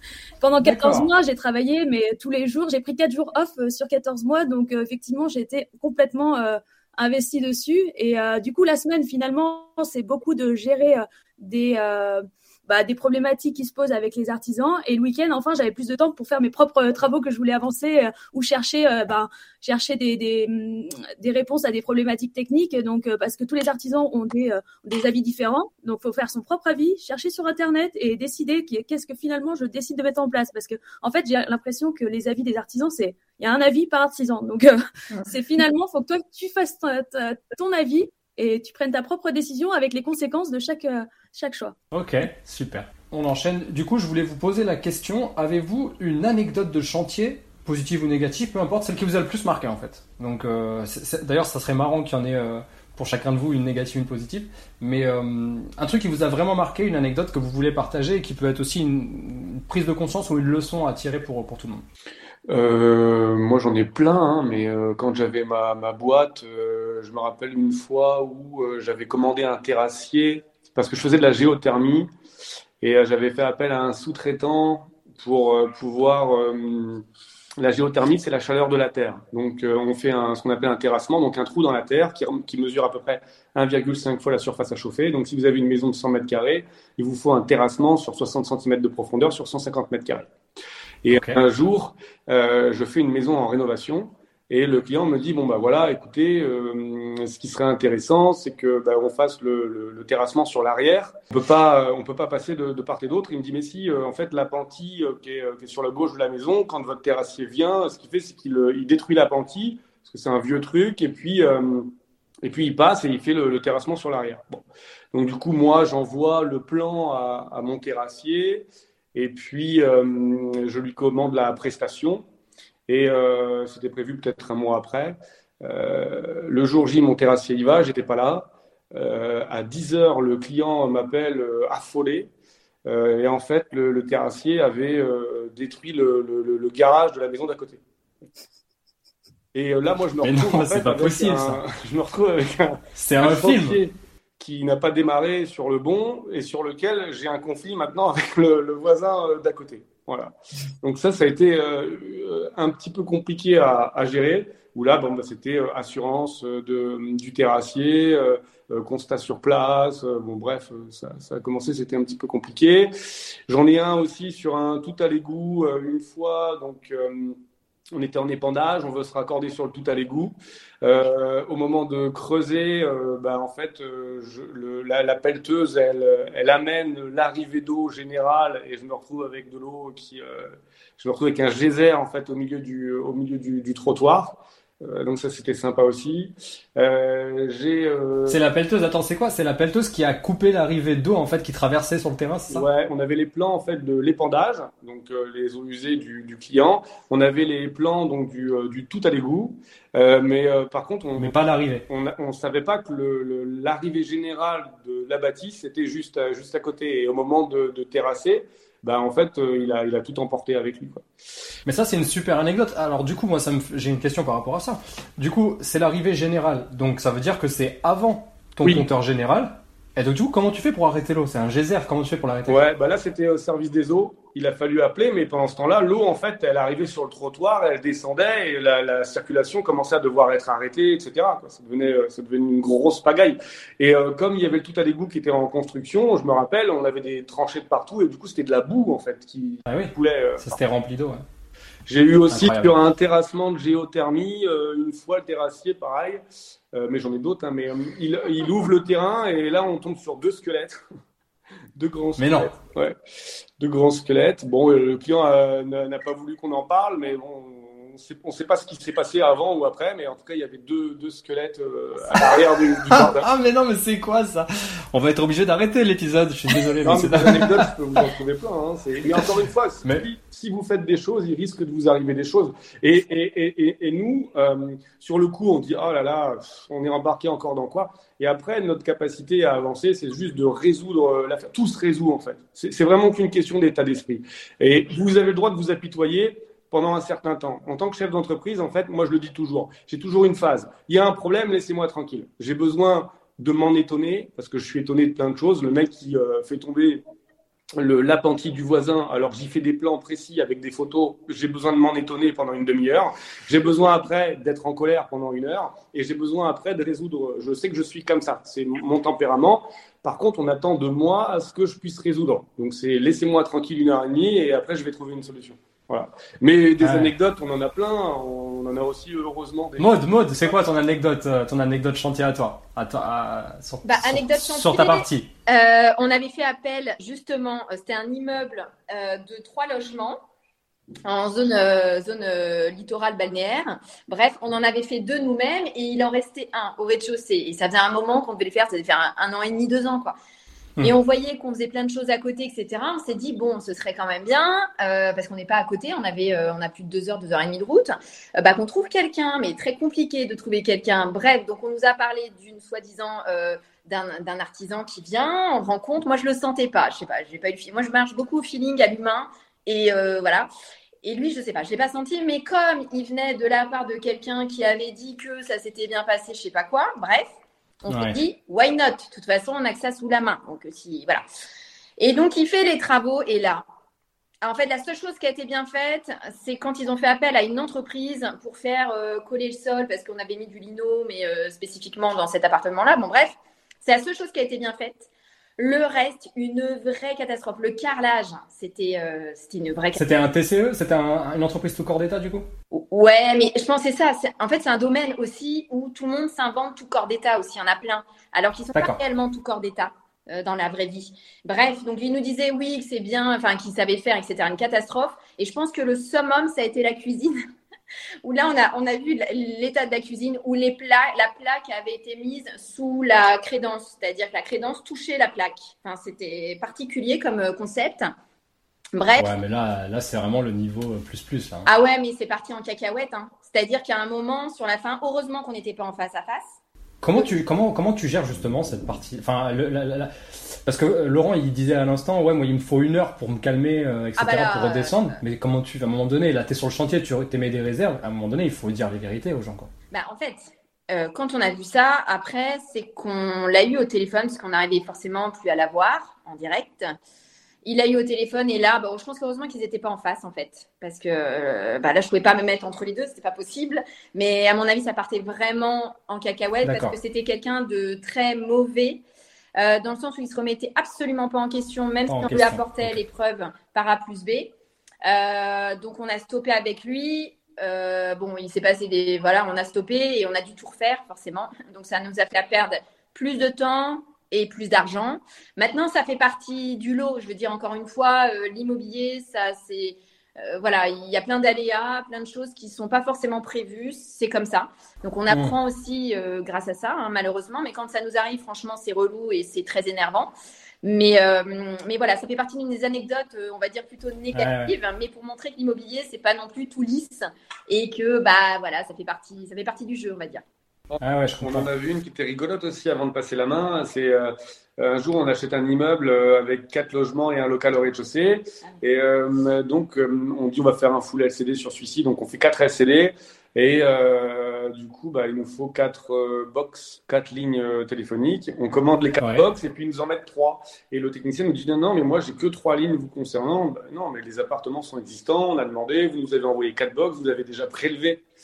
pendant 14 mois, j'ai travaillé, mais tous les jours, j'ai pris 4 jours off euh, sur 14 mois, donc effectivement, j'ai été complètement investi dessus. Et du coup, la semaine, finalement, c'est beaucoup de gérer des bah, des problématiques qui se posent avec les artisans. Et le week-end, enfin, j'avais plus de temps pour faire mes propres euh, travaux que je voulais avancer euh, ou chercher, euh, bah, chercher des, des, mm, des, réponses à des problématiques techniques. Donc, parce que tous les artisans ont des, des avis différents. Donc, faut faire son propre avis, chercher sur Internet et décider qu'est-ce que finalement je décide de mettre en place. Parce que, en fait, j'ai l'impression que les avis des artisans, c'est il y a un avis par artisan. Donc, c'est finalement, faut que toi, tu fasses ton avis et tu prennes ta propre décision avec les conséquences de chaque, euh, chaque choix. Ok, super. On enchaîne. Du coup, je voulais vous poser la question, avez-vous une anecdote de chantier, positive ou négative, peu importe, celle qui vous a le plus marqué en fait? Donc, euh, d'ailleurs, ça serait marrant qu'il y en ait euh, pour chacun de vous une négative, une positive. Mais un truc qui vous a vraiment marqué, une anecdote que vous voulez partager et qui peut être aussi une, prise de conscience ou une leçon à tirer pour, pour tout le monde? Euh, moi, j'en ai plein, hein, mais euh, quand j'avais ma, ma boîte, euh, je me rappelle une fois où j'avais commandé un terrassier parce que je faisais de la géothermie et j'avais fait appel à un sous-traitant pour pouvoir. la géothermie, c'est la chaleur de la terre. Donc, on fait ce qu'on appelle un terrassement, donc un trou dans la terre qui, qui mesure à peu près 1,5 fois la surface à chauffer. Donc, si vous avez une maison de 100 mètres carrés, il vous faut un terrassement sur 60 cm de profondeur sur 150 mètres carrés. Et un jour, euh, je fais une maison en rénovation et le client me dit bon bah voilà, écoutez, euh, ce qui serait intéressant, c'est que bah, on fasse le, le, terrassement sur l'arrière. On peut pas, on peut pas passer de, de part et d'autre. Il me dit mais si, euh, en fait, la qui, est, qui, est, sur la gauche de la maison, quand votre terrassier vient, ce qu'il fait, c'est qu'il il détruit la parce que c'est un vieux truc et puis et puis il passe et il fait le, terrassement sur l'arrière. Bon. Donc du coup moi j'envoie le plan à, à mon terrassier et puis, euh, je lui commande la prestation. Et euh, c'était prévu peut-être un mois après. Euh, le jour J, mon terrassier y va, j'étais pas là. à 10 heures, le client m'appelle affolé. et en fait, le, terrassier avait détruit le, garage de la maison d'à côté. Et là, moi, je me retrouve. c'est pas possible, ça. Je me retrouve avec un. C'est un, film qui n'a pas démarré sur le bon et sur lequel j'ai un conflit maintenant avec le, voisin euh, d'à côté. Voilà. Donc ça, ça a été euh, un petit peu compliqué à, gérer. Où là, bon, bah, c'était euh, assurance de, du terrassier, constat sur place. bon, bref, ça, ça, a commencé, c'était un petit peu compliqué. J'en ai un aussi sur un tout à l'égout une fois. Donc on était en épandage, on veut se raccorder sur le tout à l'égout. Euh, au moment de creuser, euh, bah, en fait, euh, la, pelleteuse, elle, amène l'arrivée d'eau générale et je me retrouve avec de l'eau qui, je me retrouve avec un geyser en fait au milieu du, au milieu du trottoir. Euh, donc ça c'était sympa aussi. Euh, j'ai. Euh... C'est la pelleteuse. Attends, c'est quoi? C'est la pelleteuse qui a coupé l'arrivée d'eau en fait qui traversait sur le terrain, c'est ça? Ouais, on avait les plans en fait de l'épandage, donc euh, les eaux usées du, du, client. On avait les plans donc du, du tout à l'égout, mais par contre on. Mais pas l'arrivée. On, on savait pas que l'arrivée le, générale de la bâtisse était juste juste à côté et au moment de, de terrasser bah en fait euh, il, a, il a tout emporté avec lui. Quoi. Mais ça c'est une super anecdote. Alors du coup moi ça me... j'ai une question par rapport à ça. Du coup c'est l'arrivée générale, donc ça veut dire que c'est avant ton compteur général. Et donc du coup comment tu fais pour arrêter l'eau? C'est un geyser, comment tu fais pour l'arrêter? Ouais, bah là c'était au service des eaux il a fallu appeler, mais pendant ce temps-là, l'eau, en fait, elle arrivait sur le trottoir, elle descendait et la, circulation commençait à devoir être arrêtée, etc. Ça, devenait, euh, ça devenait une grosse pagaille. Et euh, comme il y avait le tout à l'égout qui était en construction, je me rappelle, on avait des tranchées de partout et du coup, c'était de la boue, en fait, qui ah oui. coulait. Euh, ça s'était rempli d'eau. J'ai eu aussi sur un terrassement de géothermie, une fois le terrassier, pareil, mais j'en ai d'autres, hein, mais il, il ouvre le terrain et là, on tombe sur deux squelettes. deux grands squelettes. Mais non. Ouais de grands squelettes. Bon, euh, le client n'a pas voulu qu'on en parle, mais bon, on ne sait pas ce qui s'est passé avant ou après, mais en tout cas, il y avait deux, deux squelettes euh, à l'arrière du, du jardin. ah, mais non, mais c'est quoi ça? On va être obligé d'arrêter l'épisode, je suis désolé. non, mais, des anecdotes, je peux vous en trouver plein. Hein, mais encore une fois, si, si, vous faites des choses, il risque de vous arriver des choses. Et, et, et, et nous, euh, sur le coup, on dit, oh là là, on est embarqué encore dans quoi? Et après, notre capacité à avancer, c'est juste de résoudre euh, l'affaire. Tout se résout, en fait. C'est vraiment qu'une question d'état d'esprit. Et vous avez le droit de vous apitoyer pendant un certain temps. En tant que chef d'entreprise, en fait, moi je le dis toujours, j'ai toujours une phase. Il y a un problème, laissez-moi tranquille. J'ai besoin de m'en étonner parce que je suis étonné de plein de choses. Le mec qui euh, fait tomber l'appentis du voisin, alors j'y fais des plans précis avec des photos, j'ai besoin de m'en étonner pendant une demi-heure, j'ai besoin après d'être en colère pendant une heure, et j'ai besoin après de résoudre, je sais que je suis comme ça, c'est mon tempérament, par contre on attend de moi à ce que je puisse résoudre, donc c'est laissez-moi tranquille une heure et demie, et après je vais trouver une solution. Voilà. Mais des anecdotes, on en a plein. On en a aussi heureusement des. Mode, mode, c'est quoi ton anecdote, euh, ton anecdote chantier à toi, à toi sur, bah, anecdote chantier, sur ta partie. Euh, on avait fait appel justement. Euh, c'était un immeuble de trois logements en zone zone littorale balnéaire. Bref, on en avait fait deux nous-mêmes et il en restait un au rez-de-chaussée. Et ça faisait un moment qu'on devait le faire. Ça devait faire un, un an et demi, deux ans, quoi. Et hmm. on voyait qu'on faisait plein de choses à côté, etc. On s'est dit, bon, ce serait quand même bien, euh, parce qu'on n'est pas à côté, on avait, euh, on a plus de deux heures, deux heures et demie de route, euh, bah, qu'on trouve quelqu'un, mais très compliqué de trouver quelqu'un. Bref, donc on nous a parlé d'une soi-disant d'un artisan qui vient, on rencontre. Moi, je le sentais pas, je sais pas, j'ai pas eu. Moi, je marche beaucoup au feeling, à l'humain, et voilà. Et lui, je sais pas, je l'ai pas senti, mais comme il venait de la part de quelqu'un qui avait dit que ça s'était bien passé, je sais pas quoi, bref, on s'est dit, why not? De toute façon, on a que ça sous la main. Donc, si, voilà. Et donc, il fait les travaux. Et là, en fait, la seule chose qui a été bien faite, c'est quand ils ont fait appel à une entreprise pour faire euh, coller le sol, parce qu'on avait mis du lino, mais euh, spécifiquement dans cet appartement-là. Bon, bref, c'est la seule chose qui a été bien faite. Le reste, une vraie catastrophe. Le carrelage, c'était euh, une vraie catastrophe. C'était un TCE C'était une entreprise tout corps d'État, du coup? Ouais, mais je pensais ça. En fait, c'est un domaine aussi où tout le monde s'invente tout corps d'État aussi. Il y en a plein. Alors qu'ils sont pas réellement tout corps d'État euh, dans la vraie vie. Bref, donc il nous disait oui, que c'est bien, enfin, qu'il savait faire, etc. Une catastrophe. Et je pense que le summum, ça a été la cuisine. Où là, on a, on a vu l'état de la cuisine, où les plats, la plaque avait été mise sous la crédence, c'est-à-dire que la crédence touchait la plaque. Enfin, c'était particulier comme euh, concept. Bref. Ouais, mais là, là c'est vraiment le niveau euh, plus plus. Hein. Ah ouais, mais c'est parti en cacahuète. Hein. C'est-à-dire qu'à un moment, sur la fin, heureusement qu'on n'était pas en face à face. Comment tu, comment, comment tu gères justement cette partie enfin, le, la, Parce que euh, Laurent, il disait à l'instant, ouais, moi, il me faut une heure pour me calmer, euh, etc., ah bah pour redescendre. mais comment tu, à un moment donné, là, tu es sur le chantier, tu mets des réserves. À un moment donné, il faut dire les vérités aux gens, quoi. Bah, en fait, euh, quand on a vu ça, après, c'est qu'on l'a eu au téléphone, parce qu'on n'arrivait forcément plus à la voir en direct il a eu au téléphone et là, bah, je pense heureusement qu'ils n'étaient pas en face en fait, parce que euh, bah, là je pouvais pas me mettre entre les deux, c'était pas possible. Mais à mon avis, ça partait vraiment en cacahuète parce que c'était quelqu'un de très mauvais. Euh, dans le sens où il se remettait absolument pas en question, même si on lui apportait les preuves par A plus B. Euh, donc on a stoppé avec lui. bon, il s'est passé des, voilà, on a stoppé et on a dû tout refaire forcément. Donc ça nous a fait perdre plus de temps, et plus d'argent. Maintenant, ça fait partie du lot. Je veux dire encore une fois, euh, l'immobilier, ça c'est euh, voilà, il y a plein d'aléas, plein de choses qui sont pas forcément prévues. C'est comme ça. Donc on mmh. apprend aussi euh, grâce à ça, hein, malheureusement. Mais quand ça nous arrive, franchement, c'est relou et c'est très énervant. Mais, mais voilà, ça fait partie d'une des anecdotes, on va dire plutôt négatives, mais pour montrer que l'immobilier, c'est pas non plus tout lisse et que bah voilà, ça fait partie, ça fait partie du jeu, on va dire. Ah on en a vu une qui était rigolote aussi avant de passer la main. C'est euh, un jour on achète un immeuble euh, avec quatre logements et un local au rez-de-chaussée. Et euh, donc on dit on va faire un full LCD sur celui-ci. Donc on fait quatre LCD. Et du coup, bah, il nous faut quatre box, quatre lignes téléphoniques. On commande les quatre box et puis ils nous en mettent trois. Et le technicien nous dit non, non, mais moi j'ai que trois lignes vous concernant. Bah, non, mais les appartements sont existants. On a demandé, vous nous avez envoyé quatre box, vous avez déjà prélevé.